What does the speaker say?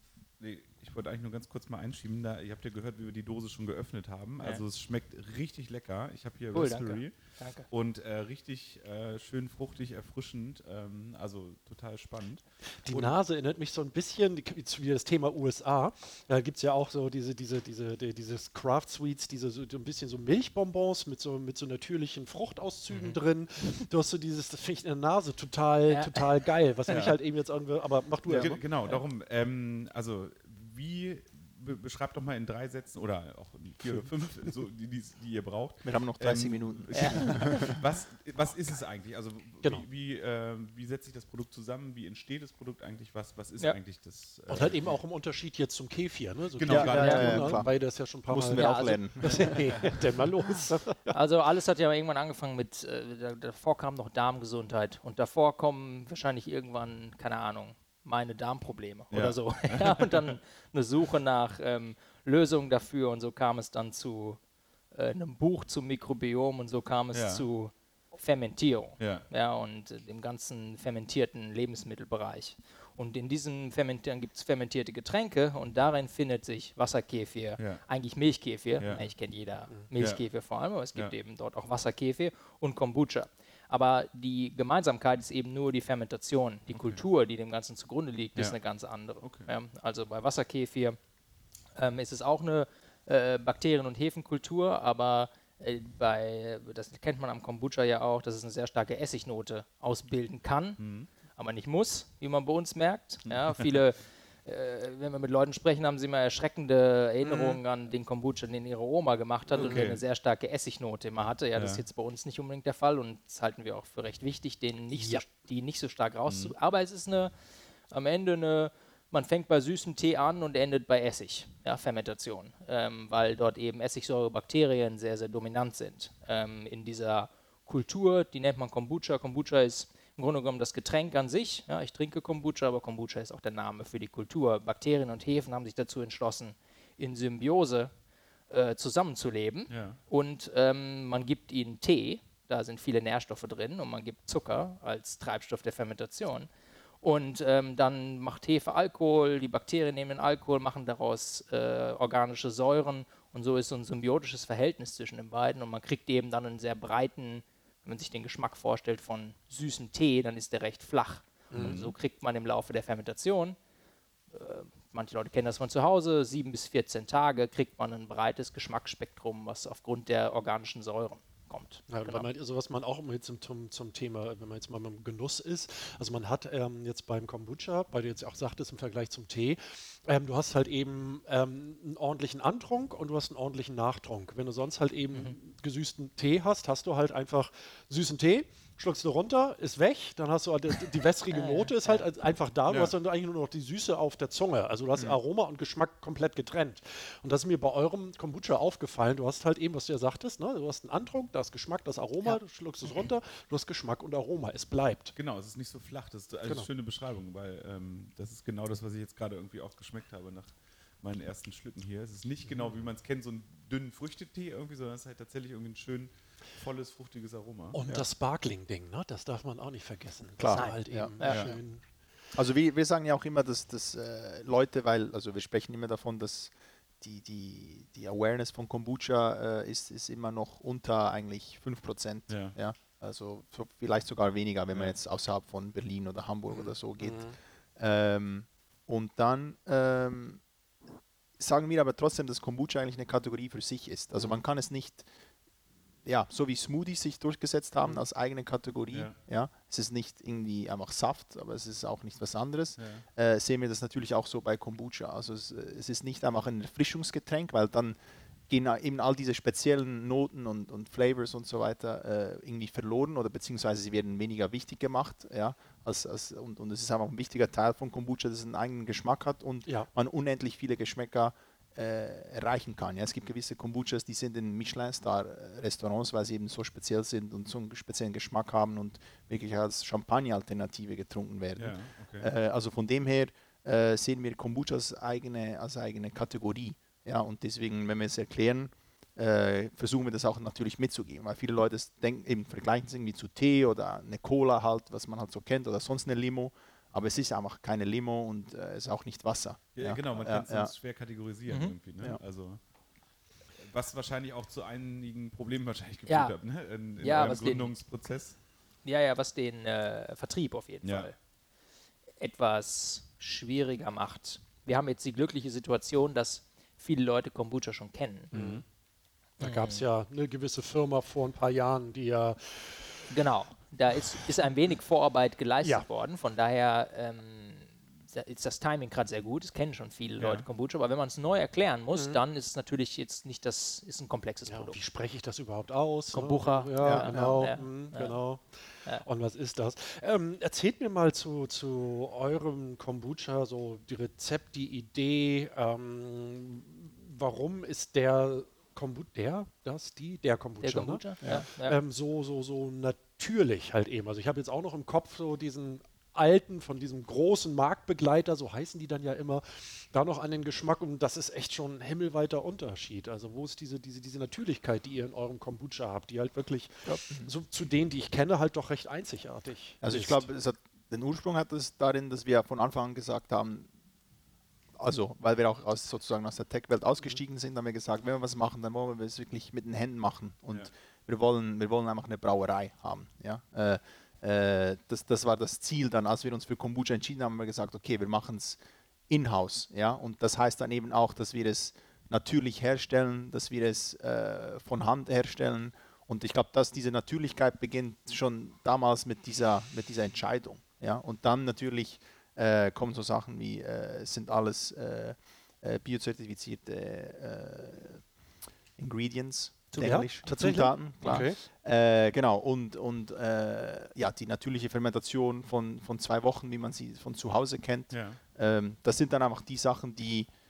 nee, ich wollte eigentlich nur ganz kurz mal einschieben. Da, ihr habt ja gehört, wie wir die Dose schon geöffnet haben. Ja. Also es schmeckt richtig lecker. Ich habe hier Cool, Raspberry Danke. und äh, richtig äh, schön fruchtig, erfrischend. Ähm, also total spannend. Die Und- Nase erinnert mich so ein bisschen wie das Thema USA. Da gibt es ja auch so diese, diese, diese, die, dieses Craft Sweets, diese so, so ein bisschen so Milchbonbons mit so, mit so natürlichen Fruchtauszügen drin. Du hast so dieses, das finde ich in der Nase total, Ja. total geil. Was Ja. mich halt eben jetzt irgendwie, aber mach du Ja, ja. ge- genau, darum, ähm, also wie be beschreib doch mal in drei Sätzen oder auch in vier oder fünf, so, die, die, die ihr braucht. Wir haben noch 30 Ähm, Minuten. Was, was ist es eigentlich? Also Genau. wie, wie, äh, wie setzt sich das Produkt zusammen? Wie entsteht das Produkt eigentlich? Was, was ist Ja. eigentlich das? äh, Und halt eben auch im Unterschied jetzt zum Kefir, ne? So Genau, Kefir- gerade- ja, ja, klar. weil das ja schon ein paar Mussten Mal... wir Ja, auch also- lernen. nee, denn mal los. Also alles hat ja irgendwann angefangen mit, äh, da, davor kam noch Darmgesundheit und davor kommen wahrscheinlich irgendwann, keine Ahnung, meine Darmprobleme Ja. oder so. ja, und dann eine Suche nach ähm, Lösungen dafür und so kam es dann zu äh, einem Buch zum Mikrobiom und so kam es Ja. zu Fermentierung. Ja. Ja, und äh, dem ganzen fermentierten Lebensmittelbereich. Und in diesem Fermentieren gibt es fermentierte Getränke und darin findet sich Wasserkefir, Ja. eigentlich Milchkefir. Eigentlich kennt jeder Milchkefir vor allem, aber es gibt eben dort auch Wasserkefir und Kombucha. Aber die Gemeinsamkeit ist eben nur die Fermentation. Die Kultur, die dem Ganzen zugrunde liegt, ist Ja. eine ganz andere. Okay. Ja, also bei Wasserkefir ähm, ist es auch eine äh, Bakterien- und Hefenkultur, aber äh, bei, das kennt man am Kombucha ja auch, dass es eine sehr starke Essignote ausbilden kann, Mhm. aber nicht muss, wie man bei uns merkt. Ja, viele, äh, wenn wir mit Leuten sprechen, haben sie immer erschreckende Erinnerungen an den Kombucha, den ihre Oma gemacht hat und Mhm. Okay. der eine sehr starke Essignote immer hatte. Ja, das ist Ja. jetzt bei uns nicht unbedingt der Fall und das halten wir auch für recht wichtig, den nicht Ja. so, die nicht so stark rauszu. Mhm. Aber es ist eine, am Ende eine, man fängt bei süßem Tee an und endet bei Essig, ja, Fermentation, ähm, weil dort eben Essigsäurebakterien sehr, sehr dominant sind. Ähm, in dieser Kultur, die nennt man Kombucha. Kombucha ist im Grunde genommen das Getränk an sich. Ja, ich trinke Kombucha, aber Kombucha ist auch der Name für die Kultur. Bakterien und Hefen haben sich dazu entschlossen, in Symbiose äh, zusammenzuleben. Ja. Und ähm, man gibt ihnen Tee, da sind viele Nährstoffe drin, und man gibt Zucker als Treibstoff der Fermentation. Und ähm, dann macht Hefe Alkohol, die Bakterien nehmen den Alkohol, machen daraus äh, organische Säuren und so ist so ein symbiotisches Verhältnis zwischen den beiden und man kriegt eben dann einen sehr breiten, wenn man sich den Geschmack vorstellt von süßem Tee, dann ist der recht flach. Und so kriegt man im Laufe der Fermentation, äh, manche Leute kennen das von zu Hause, sieben bis 14 Tage kriegt man ein breites Geschmacksspektrum, was aufgrund der organischen Säuren kommt. Ja, Genau. man, also was man auch immer jetzt zum, zum, zum Thema, wenn man jetzt mal beim Genuss ist, also man hat ähm, jetzt beim Kombucha, weil du jetzt auch sagtest im Vergleich zum Tee, ähm, du hast halt eben ähm, einen ordentlichen Antrunk und du hast einen ordentlichen Nachtrunk. Wenn du sonst halt eben Mhm. gesüßten Tee hast, hast du halt einfach süßen Tee, schluckst du runter, ist weg, dann hast du halt die, wässrige Note ist halt als- einfach da, du Ja. hast dann eigentlich nur noch die Süße auf der Zunge, also du hast Aroma und Geschmack komplett getrennt. Und das ist mir bei eurem Kombucha aufgefallen, du hast halt eben, was du ja sagtest, ne? du hast einen Antrunk, da ist Geschmack, das Aroma, du schluckst es runter, du hast Geschmack und Aroma, es bleibt. Genau, es ist nicht so flach. Das ist also Genau. eine schöne Beschreibung, weil ähm, das ist genau das, was ich jetzt gerade irgendwie auch geschmeckt habe nach meinen ersten Schlücken hier. Es ist nicht genau, wie man es kennt, so einen dünnen Früchtetee irgendwie, sondern es ist halt tatsächlich irgendwie ein schön volles, fruchtiges Aroma. Und ja. das Sparkling-Ding, ne? das darf man auch nicht vergessen. Klar. Das ist halt eben Ja. schön. Also wir, wir sagen ja auch immer, dass, dass äh, Leute, weil, also wir sprechen immer davon, dass die, die, die Awareness von Kombucha äh, ist, ist immer noch unter eigentlich 5%. Ja. Ja. Also so, vielleicht sogar weniger, wenn man jetzt außerhalb von Berlin oder Hamburg oder so geht. Mhm. Ähm, und dann ähm, sagen wir aber trotzdem, dass Kombucha eigentlich eine Kategorie für sich ist. Also man kann es nicht, ja, so wie Smoothies sich durchgesetzt haben als eigene Kategorie. Ja. Ja. es ist nicht irgendwie einfach Saft, aber es ist auch nicht was anderes. Ja. Äh, sehen wir das natürlich auch so bei Kombucha. Also es, äh, es ist nicht einfach ein Erfrischungsgetränk, weil dann gehen eben all diese speziellen Noten und, und Flavors und so weiter äh, irgendwie verloren oder beziehungsweise sie werden weniger wichtig gemacht. Ja, als, als, und, und es ist einfach ein wichtiger Teil von Kombucha, dass es einen eigenen Geschmack hat und Ja. man unendlich viele Geschmäcker äh, erreichen kann. Ja, es gibt gewisse Kombuchas, die sind in Michelin-Star-Restaurants, weil sie eben so speziell sind und so einen speziellen Geschmack haben und wirklich als Champagner-Alternative getrunken werden. Ja, okay. Äh, also von dem her äh, sehen wir Kombucha als eigene, als eigene Kategorie. Ja, und deswegen, wenn wir es erklären, äh, versuchen wir das auch natürlich mitzugeben, weil viele Leute es denken, eben vergleichen es irgendwie zu Tee oder eine Cola halt, was man halt so kennt, oder sonst eine Limo. Aber es ist einfach keine Limo und äh, es ist auch nicht Wasser. Ja, genau, man ja, kann es ja. schwer kategorisieren Mhm. irgendwie. Ne? Ja. Also, was wahrscheinlich auch zu einigen Problemen wahrscheinlich geführt Ja. hat, ne? in, in Ja, eurem was den- Gründungsprozess. Ja, ja, was den äh, Vertrieb auf jeden Ja. Fall etwas schwieriger macht. Wir haben jetzt die glückliche Situation, dass viele Leute Kombucha schon kennen. Da gab es ja eine gewisse Firma vor ein paar Jahren, die ja Genau, da ist, ist ein wenig Vorarbeit geleistet Ja. worden. Von daher ähm, ist das Timing gerade sehr gut. Es kennen schon viele Ja. Leute Kombucha, aber wenn man es neu erklären muss, dann ist es natürlich jetzt nicht das, ist ein komplexes Ja, Produkt. wie spreche ich das überhaupt aus? ne? Kombucha. Ja, Ja, genau. ja, hm, ja. genau. Ja. Und was ist das? Ähm, erzählt mir mal zu, zu eurem Kombucha so die Rezept, die Idee. Ähm, warum ist der Kombucha, der, das, die, der Kombucha, Der Kombucha? Ne? Ja. Ja. Ähm, so, so, so natürlich halt eben. Also ich habe jetzt auch noch im Kopf so diesen alten, von diesem großen Marktbegleiter, so heißen die dann ja immer, da noch an den Geschmack und das ist echt schon ein himmelweiter Unterschied. Also wo ist diese, diese, diese Natürlichkeit, die ihr in eurem Kombucha habt, die halt wirklich so zu denen, die ich kenne, halt doch recht einzigartig Also ich glaube, es hat, den Ursprung hat es darin, dass wir von Anfang an gesagt haben, also weil wir auch aus, sozusagen aus der Tech-Welt ausgestiegen sind, haben wir gesagt, wenn wir was machen, dann wollen wir es wirklich mit den Händen machen und Ja. Wir, wollen, wir wollen einfach eine Brauerei haben. Ja? Äh, äh, das, das war das Ziel dann, als wir uns für Kombucha entschieden haben, haben wir gesagt, okay, wir machen es in-house. Ja? Und das heißt dann eben auch, dass wir es natürlich herstellen, dass wir es äh, von Hand herstellen. Und ich glaube, dass diese Natürlichkeit beginnt schon damals mit dieser, mit dieser Entscheidung. Ja? Und dann natürlich äh, kommen so Sachen wie, äh, es sind alles äh, biozertifizierte Ingredients, Zu- Englisch, ja, tatsächlich? Zutaten, klar. Okay. Äh, genau, und, und äh, ja, die natürliche Fermentation von, von zwei Wochen, wie man sie von zu Hause kennt, Ja. ähm, das sind dann einfach die Sachen, die,